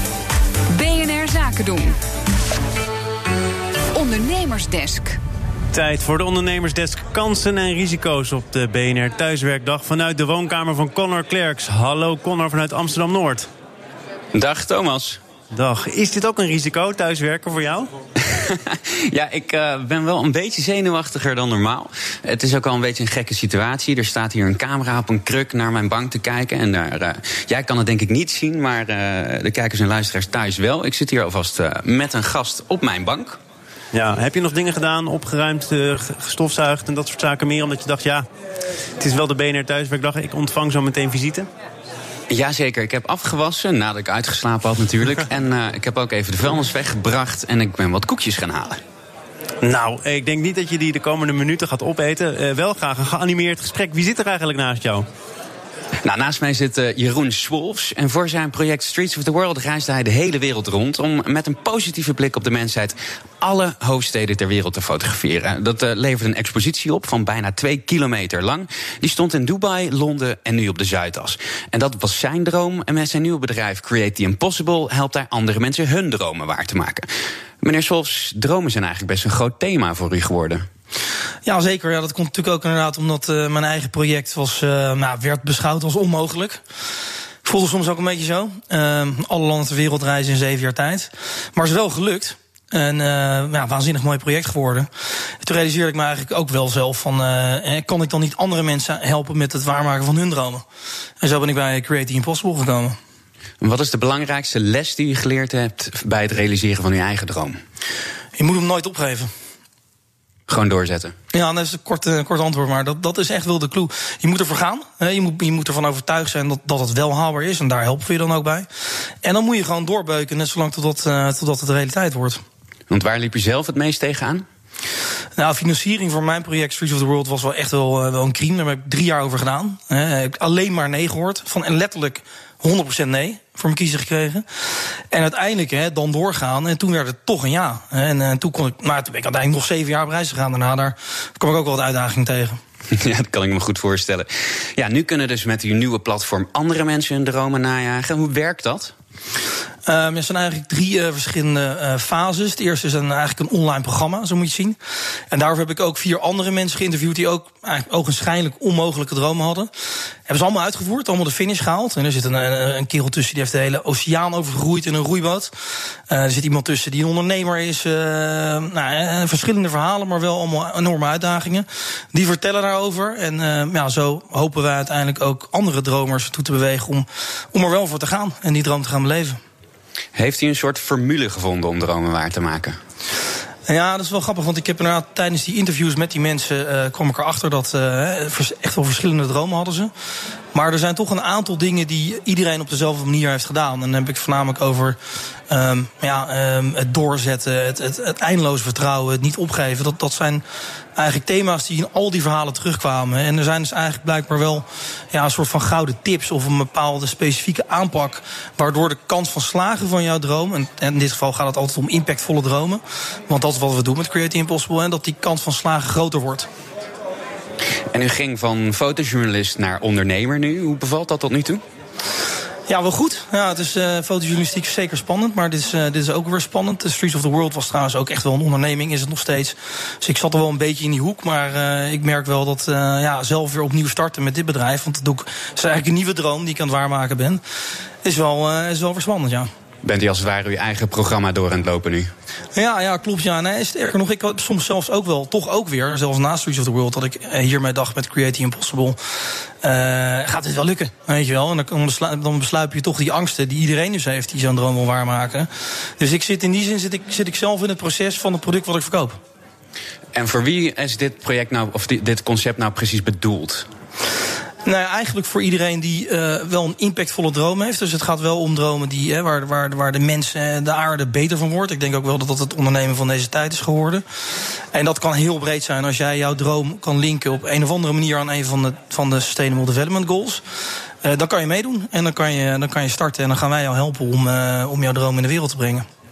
BNR Zaken doen. Ondernemersdesk. Tijd voor de ondernemersdesk kansen en risico's op de BNR Thuiswerkdag vanuit de woonkamer van Connor Klerks. Hallo Connor vanuit Amsterdam Noord. Dag Thomas. Dag. Is dit ook een risico, thuiswerken voor jou? ja, ik uh, ben wel een beetje zenuwachtiger dan normaal. Het is ook al een beetje een gekke situatie. Er staat hier een camera op een kruk naar mijn bank te kijken. En daar, uh, jij kan het denk ik niet zien, maar uh, de kijkers en luisteraars thuis wel. Ik zit hier alvast met een gast op mijn bank. Ja, heb je nog dingen gedaan, opgeruimd, gestofzuigd en dat soort zaken meer? Omdat je dacht, ja, het is wel de BNR Thuiswerkdag, ik ontvang zo meteen visite? Jazeker, ik heb afgewassen nadat ik uitgeslapen had natuurlijk. en uh, ik heb ook even de vuilnis weggebracht en ik ben wat koekjes gaan halen. Nou, ik denk niet dat je die de komende minuten gaat opeten. Uh, wel graag een geanimeerd gesprek. Wie zit er eigenlijk naast jou? Nou, naast mij zit uh, Jeroen Swolfs. En voor zijn project Streets of the World reisde hij de hele wereld rond... om met een positieve blik op de mensheid alle hoofdsteden ter wereld te fotograferen. Dat uh, leverde een expositie op van bijna twee kilometer lang. Die stond in Dubai, Londen en nu op de Zuidas. En dat was zijn droom. En met zijn nieuwe bedrijf Create the Impossible... helpt hij andere mensen hun dromen waar te maken. Meneer Swolfs, dromen zijn eigenlijk best een groot thema voor u geworden. Ja, zeker. Ja, dat komt natuurlijk ook inderdaad omdat uh, mijn eigen project was, uh, nou, werd beschouwd als onmogelijk. Ik voelde soms ook een beetje zo. Uh, alle landen ter wereld reizen in zeven jaar tijd. Maar het is wel gelukt. En uh, ja, waanzinnig mooi project geworden. Toen realiseerde ik me eigenlijk ook wel zelf van... Kan ik dan niet andere mensen helpen met het waarmaken van hun dromen? En zo ben ik bij Create the Impossible gekomen. Wat is de belangrijkste les die je geleerd hebt... bij het realiseren van je eigen droom? Je moet hem nooit opgeven. Gewoon doorzetten. Ja, dat is een kort, uh, kort antwoord, maar dat, dat is echt wel de clue. Je moet ervoor gaan. Hè, je, moet, je moet ervan overtuigd zijn dat, dat het wel haalbaar is. En daar helpen we je dan ook bij. En dan moet je gewoon doorbeuken, net zolang totdat, uh, totdat het realiteit wordt. Want waar liep je zelf het meest tegenaan? Nou, financiering voor mijn project Streets of the World was wel echt wel, uh, wel een crime. Daar heb ik drie jaar over gedaan. Hè. Heb ik alleen maar nee gehoord. Van, en letterlijk 100% nee voor mijn kiezer gekregen. En uiteindelijk hè, dan doorgaan. En toen werd het toch een ja. En, en toen kon ik, maar toen ben ik uiteindelijk nog zeven jaar op reis gegaan. Daarna daar kwam ik ook wel wat uitdaging tegen. Ja, dat kan ik me goed voorstellen. Ja, nu kunnen dus met uw nieuwe platform andere mensen hun dromen najagen. Hoe werkt dat? Um, er zijn eigenlijk drie uh, verschillende uh, fases. Het eerste is een, eigenlijk een online programma, zo moet je zien. En daarvoor heb ik ook vier andere mensen geïnterviewd... die ook eigenlijk ogenschijnlijk onmogelijke dromen hadden. Hebben ze allemaal uitgevoerd, allemaal de finish gehaald. En er zit een, een, een kerel tussen die heeft de hele oceaan overgeroeid in een roeiboot. Uh, er zit iemand tussen die een ondernemer is. nou, verschillende verhalen, maar wel allemaal enorme uitdagingen. Die vertellen daarover. En ja, zo hopen wij uiteindelijk ook andere dromers toe te bewegen... om, om er wel voor te gaan en die droom te gaan beleven. Heeft u een soort formule gevonden om dromen waar te maken? Ja, dat is wel grappig, want ik heb inderdaad tijdens die interviews met die mensen uh, kwam ik erachter dat uh, echt wel verschillende dromen hadden ze. Maar er zijn toch een aantal dingen die iedereen op dezelfde manier heeft gedaan. En dan heb ik voornamelijk over um, ja, um, het doorzetten, het, het, het eindeloos vertrouwen, het niet opgeven. Dat, dat zijn eigenlijk thema's die in al die verhalen terugkwamen. En er zijn dus eigenlijk blijkbaar wel ja, een soort van gouden tips of een bepaalde specifieke aanpak. Waardoor de kans van slagen van jouw droom. En in dit geval gaat het altijd om impactvolle dromen. Want dat is wat we doen met Creative Impossible. En dat die kans van slagen groter wordt. En u ging van fotojournalist naar ondernemer nu. Hoe bevalt dat tot nu toe? Ja, wel goed. Ja, het is uh, fotojournalistiek zeker spannend, maar dit is, uh, dit is ook weer spannend. The Streets of the World was trouwens ook echt wel een onderneming, is het nog steeds. Dus ik zat er wel een beetje in die hoek, maar uh, ik merk wel dat ja, zelf weer opnieuw starten met dit bedrijf, want dat doe ik, is eigenlijk een nieuwe droom die ik aan het waarmaken ben, is wel, is wel weer spannend, ja. Bent u als het ware uw eigen programma door aan het lopen nu? Ja, ja klopt. Ja. Nee, sterker nog, ik had soms zelfs ook wel, toch ook weer, zelfs na Streets of the World, dat ik hiermee dacht met Creating Impossible. Uh, gaat dit wel lukken? Weet je wel? En dan, dan besluip je toch die angsten die iedereen dus heeft die zo'n droom wil waarmaken. Dus ik zit in die zin zit ik, zit ik zelf in het proces van het product wat ik verkoop. En voor wie is dit project nou, of dit concept nou precies bedoeld? Nou ja, eigenlijk voor iedereen die uh, wel een impactvolle droom heeft. Dus het gaat wel om dromen die, hè, waar, waar, waar de mensen, de aarde beter van wordt. Ik denk ook wel dat dat het ondernemen van deze tijd is geworden. En dat kan heel breed zijn als jij jouw droom kan linken op een of andere manier aan een van de, van de Sustainable Development Goals. Uh, dan kan je meedoen en dan kan je, dan kan je starten. En dan gaan wij jou helpen om, om jouw droom in de wereld te brengen.